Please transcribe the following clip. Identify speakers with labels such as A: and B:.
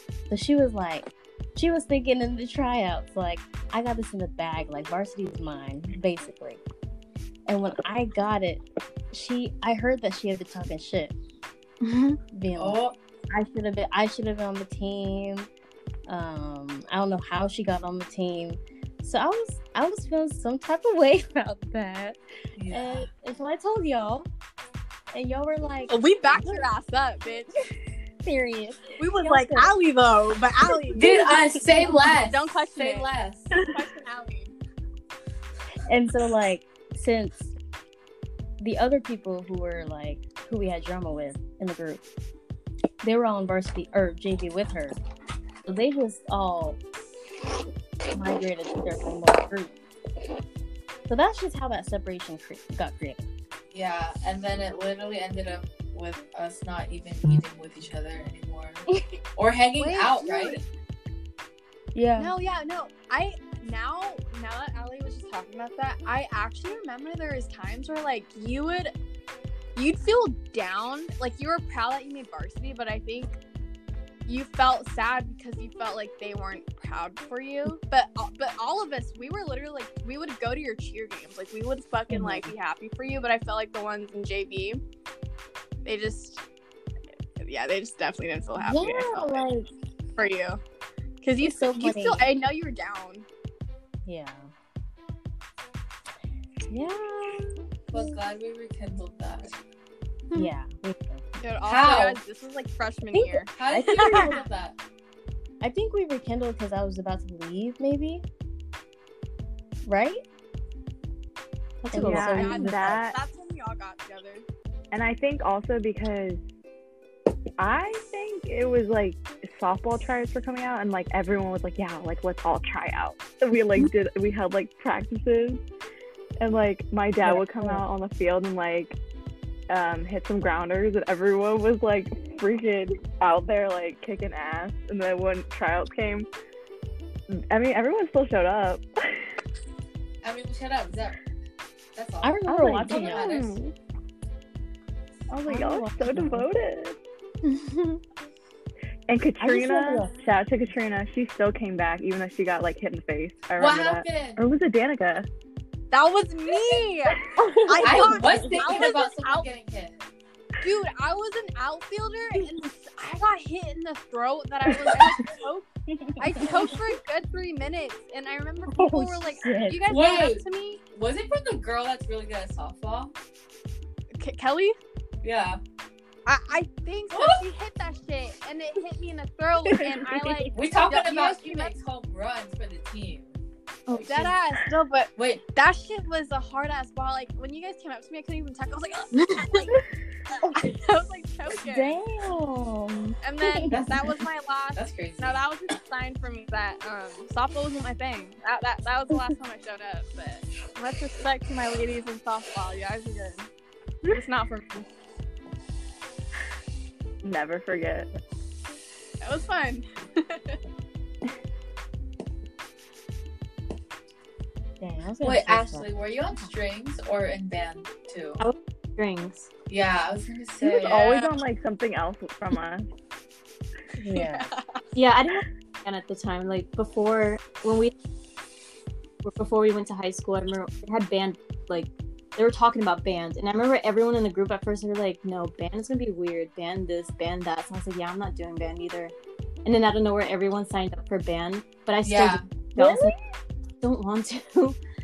A: but she was like. She was thinking in the tryouts, like, I got this in the bag, like varsity is mine, basically. And when I got it, she I heard that she had been talking shit. Being like,
B: Oh,
A: I should have been I should have been on the team. Um, I don't know how she got on the team. So I was I was feeling some type of way about that.
B: yeah.
A: And until I told y'all. And y'all were like
C: Oh, We backed her ass up, bitch.
A: serious.
C: We was
A: Y'all
C: like
A: said-
C: Allie though, but Allie.
B: Did I say less?
C: Don't question
B: say
C: it.
B: less.
C: Don't question Allie.
A: And so like since the other people who were like who we had drama with in the group, they were all in varsity or JV with her. So they just all migrated to their own little group. So that's just how that separation cre- got created.
B: Yeah, and then it literally ended up with us not even eating with each other anymore or hanging
C: Wait,
B: out,
C: no.
B: right?
A: Yeah.
C: No, yeah, no. I now now that Allie was just talking about that, I actually remember there was times where like you would you'd feel down, like you were proud that you made varsity, but I think you felt sad because you felt like they weren't proud for you. But uh, but all of us, we were literally like we would go to your cheer games, like we would fucking
A: Mm-hmm.
C: like be happy for you. But I felt like the ones in JV, they just yeah, they just definitely didn't feel happy. I
A: yeah,
C: felt like
A: like
C: for you because you
A: It's so
C: you
A: funny.
C: still I know you were down.
A: yeah. Yeah.
B: But glad we rekindled that.
A: Yeah. we did.
C: Dude, also,
B: How?
C: guys, this was like freshman
A: Think-
C: year.
B: How did you rekindle that?
A: I think we rekindled because I was about to leave, maybe. Right? That's
D: a Yeah, lot. and that-
C: that's when we all got together.
D: And I think also because I think it was like softball tryouts were coming out, and like everyone was like, "Yeah, like let's all try out." And we like did we had like practices, and like my dad would come out on the field and like um, hit some grounders, and everyone was like freaking out there like kicking ass. And then when tryouts came, I mean everyone still showed up.
B: I mean, shut up. Is that, that's all.
A: I remember
D: I was
A: watching
B: "Damn."
A: y'all.
D: "Hmm." I was like,
A: I
D: y'all are Oh so
A: watched y'all.
D: devoted. And Katrina,
A: love
D: shout out to Katrina. She still came back, even though she got like hit in the face. I
B: What
D: remember that.
B: happened?
D: Or was it Danica?
C: That was me.
B: I,
C: got-
B: was
C: I
B: thinking
C: was
B: about
C: an
B: someone
C: out-
B: getting hit.
C: dude. I was an outfielder and I got hit in the throat that I was. I choked, I choked for a good three minutes, and I remember people
A: Oh,
C: were like,
A: shit.
C: "You guys came
B: Wait.
C: up to me,
B: Was it from the girl that's really good at softball?
C: K- Kelly."
B: Yeah.
C: I, I think so. she hit that shit, and it hit me in the throat, and I like
B: We're talking
C: Yeah, you
B: about
C: guys
B: she
C: came up-
B: makes home runs for the team.
C: dead ass. No, but
B: Wait,
C: That shit was a hard ass ball. Like when you guys came up to me, I couldn't even talk. I was like, "Oh, like I was like choking.
A: Damn.
C: And then
B: That's-
C: that was my last.
B: that's crazy.
C: No, that was just a sign for me that um, softball wasn't my thing. That, that that was the last time I showed up. But much respect to my ladies in softball. You guys are good. It's not for me.
D: Never forget.
C: It was fun.
A: Damn. I was gonna
B: Wait,
A: say something.
B: Ashley, were you on strings or in band too?
E: I was- Strings.
B: Yeah, I was gonna
D: She was
B: say.
D: always on like something else from us.
A: Yeah.
E: Yeah, I didn't have band at the time. Like before, when we before we went to high school, I remember they had band. Like they were talking about band, and I remember everyone in the group at first they were like, "No, band is gonna be weird. Band this, band that." So I was like, "Yeah, I'm not doing band either." And then out of nowhere, everyone signed up for band, but I still
B: Yeah.
E: didn't. I was like, don't want to.